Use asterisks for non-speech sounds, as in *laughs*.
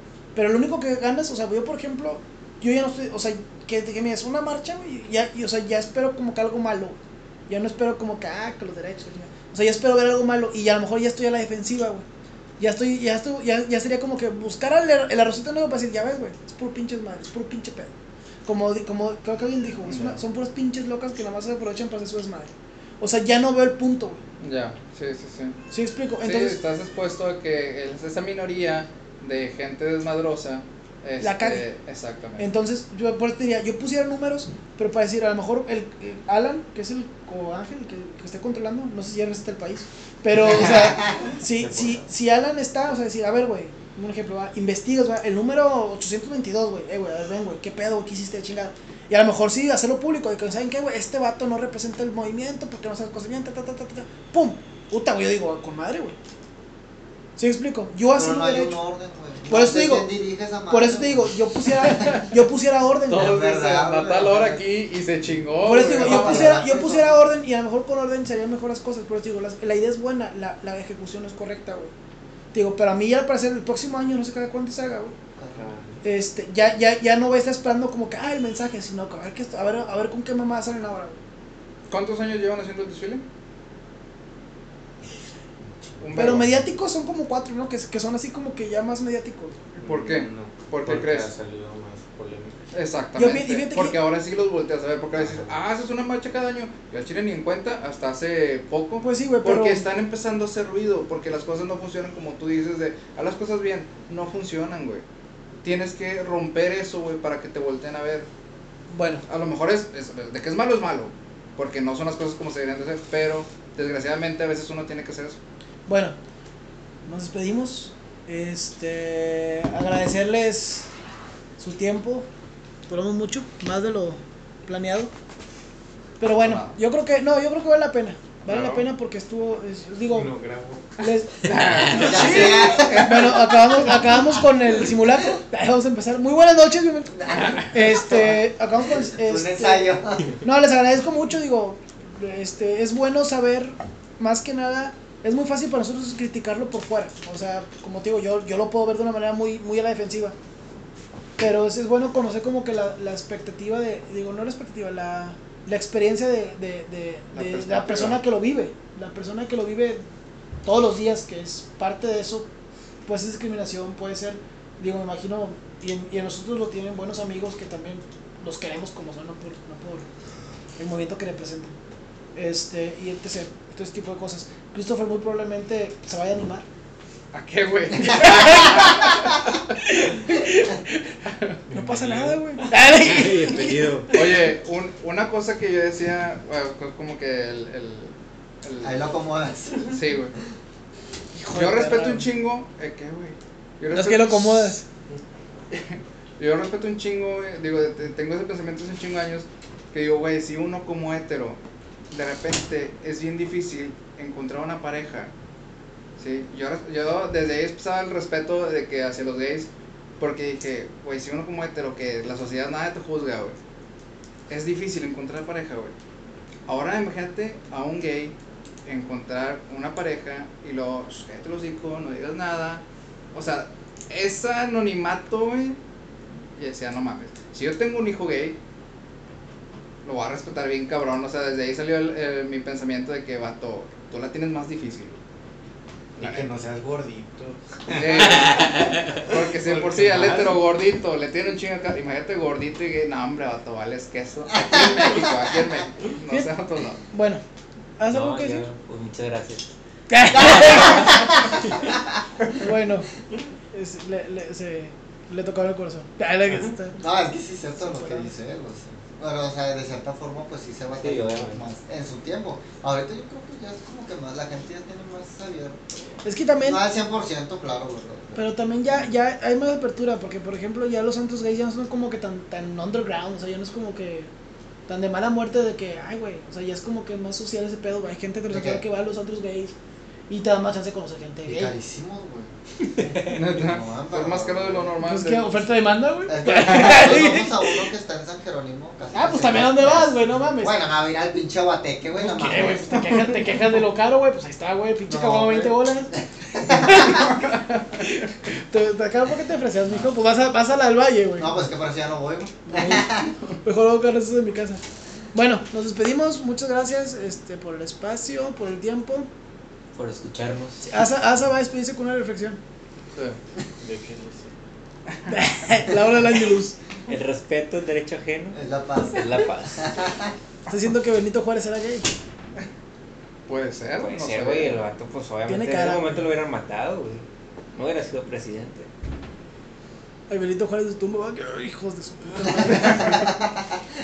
Pero lo único que ganas, o sea, yo por ejemplo, yo ya no estoy, o sea, que, que me es una marcha, güey, ya, y, o sea, ya espero como que algo malo. Ya no espero como que, ah, que los derechos. O sea, ya espero ver algo malo y a lo mejor ya estoy a la defensiva, güey. Ya estoy, ya estoy, ya, ya sería como que buscar el, el arrocito negro para decir, ya ves, güey, es puro pinches madre, es puro pinche pedo. Como, como creo que alguien dijo, una- son puras pinches locas que nada más se aprovechan para hacer su desmadre. O sea, ya no veo el punto, güey. Ya, sí, sí, sí. ¿Sí explico? sí, Entonces, estás expuesto a que es esa minoría de gente desmadrosa. La este, cague. Exactamente. entonces yo por eso diría, yo pusiera números, pero para decir, a lo mejor el, el Alan, que es el coángel que, que esté controlando, no sé si ya resiste el país, pero, o sea, *laughs* si, si, si Alan está, o sea, decir, a ver, güey, un ejemplo, va, investigas, va, el número 822, güey, eh, güey, a ver, ven, güey, qué pedo, qué hiciste de chingada. Y a lo mejor sí, hacerlo público, y que, ¿saben qué, güey? Este vato no representa el movimiento porque no sabe cosas bien, ta, ta, ta, ta, ta, ta. pum, puta, güey, yo digo, con madre, güey. ¿Sí explico? Yo así lo no hay hubiera un hecho. orden. Por eso te digo- Por eso te digo, yo pusiera, yo pusiera orden. Todos dicen, la ahora verdad. aquí y se chingó. Por eso digo, yo pusiera, yo pusiera orden y a lo mejor con orden serían mejores cosas. Pero te digo, las- la idea es buena, la, la ejecución no es correcta, güey. Te Digo, pero a mí ya al parecer el próximo año, no sé cada cuánto se haga, güey. Este, ya, ya, ya no voy a estar esperando como que, ah, el mensaje, sino que a ver, qué, a ver, a ver con qué mamá salen ahora, güey. ¿Cuántos años llevan haciendo el desfile? Un Pero mediáticos son como cuatro, ¿no? Que, que son así como que ya más mediáticos. ¿Por qué? No, ¿Por qué porque crees? ha salido más polémica. Exactamente. Yo vi- y fíjate que- porque ahora sí los volteas a ver. Porque veces, ah, haces una marcha cada año. Y al chile ni en cuenta hasta hace poco. Pues sí, güey, pero... Porque están empezando a hacer ruido, porque las cosas no funcionan como tú dices de, a las cosas bien, no funcionan, güey. Tienes que romper eso, güey, para que te volteen a ver. Bueno, A lo mejor es, es- de que es malo es malo, porque no son las cosas como se deberían de hacer, pero desgraciadamente a veces uno tiene que hacer eso. Bueno, nos despedimos. Este, agradecerles su tiempo. Duramos mucho, más de lo planeado. Pero bueno, yo creo que no, yo creo que vale la pena. Vale la pena porque estuvo, es- digo, No grabo. les- *laughs* bueno, acabamos, acabamos con el simulacro. Vamos a empezar. Muy buenas noches. bienvenido. Este, acabamos con Un este, ensayo. no, les agradezco mucho, digo, este, es bueno saber, más que nada, es muy fácil para nosotros criticarlo por fuera, o sea, como te digo, yo, yo lo puedo ver de una manera muy, muy a la defensiva, pero es, es bueno conocer como que la, la expectativa de, digo, no la expectativa, la, la experiencia de, de, de- La de la persona que lo vive, la persona que lo vive todos los días, que es parte de eso, puede ser discriminación, puede ser, digo, me imagino, y en, y en nosotros lo tienen buenos amigos que también los queremos como son, no por, no por el movimiento que representan. Este, y etc. Todo ese tipo de cosas. Christopher muy probablemente se vaya a animar. ¿A qué, güey? *laughs* No pasa nada, güey. Bienvenido. Oye, un- una cosa que yo decía, bueno, co- como que el... el- el- Ahí lo acomodas. Sí, güey. Hijo Yo respeto perra, un chingo... ¿Eh, ¿Qué, güey? Yo No es que lo acomodas. *laughs* Yo respeto un chingo, güey, digo, te- tengo ese pensamiento hace un chingo de años, que digo, güey, si uno como hetero, de repente es bien difícil encontrar una pareja, ¿sí? Yo, yo desde ahí empezaba el respeto de que hacia los gays, porque dije, güey, si uno como hetero, que la sociedad nada te juzga, güey, es difícil encontrar pareja, güey. Ahora imagínate a un gay encontrar una pareja y luego, "Shh, cállate los hocico, no digas nada, o sea, ese anonimato, güey, y decía, no mames, si yo tengo un hijo gay, lo voy a respetar bien cabrón. O sea, desde ahí salió el- el- mi pensamiento de que, vato, tú la tienes más difícil. Y que no seas gordito. Eh, porque si por sí al más. hetero gordito le tiene un chingo acá, imagínate gordito y gay, no hombre, vato, vales queso. Aquí en México, aquí en México. No sé, otros no. Bueno, ¿has algo No, que decir? pues muchas gracias. *laughs* bueno, es- le, le, se, le tocaba el corazón. Ah, que No, es que sí es cierto lo que dice él. O sea, pero, o sea, de cierta forma, pues sí se va a Sí, más en su tiempo. Ahorita yo creo que ya es como que más, la gente ya tiene más abierto. Es que también, No al 100%, claro, ¿verdad? pero también ya, ya hay más apertura, porque por ejemplo ya los santos gays ya no son como que tan, tan underground, o sea, ya no es como que tan de mala muerte de que, ay, güey, o sea, ya es como que más social ese pedo, hay gente que va a los antros gays Y te da más chance de conocer gente Y gay. carísimos, güey. Neta, *laughs* No, es más caro de lo normal. Pues que oferta de demanda, güey. Es *laughs* que Vamos a uno que está en San Jerónimo. casi Ah, pues también dónde vas, güey, no mames. Bueno, a ir al pinche Guateque, güey, Pues, no ¿Qué, güey? mames. Pues te quejas, te quejas de lo caro, güey. Pues ahí está, güey. Pinche No, caguama güey. 20 bolas. *laughs* te, te acabo porque te ofrecías, mijo. Pues vas a, vas a la del valle, güey. No, pues que por eso ya no voy, güey. Mejor hago carros de mi casa. Bueno, nos despedimos. Muchas gracias este, por el espacio, por el tiempo. Por escucharnos. Asa, Asa va a despedirse con una reflexión. Sí. *laughs* La hora del año luz. El respeto, el derecho ajeno, Es la paz. es la paz. Está diciendo que Benito Juárez era gay. Puede ser. Puede no ser, güey, el vato, pues obviamente en ese momento lo hubieran matado, güey. No hubiera sido presidente. Ay, Benito Juárez de tumba. Hijos de su puta madre.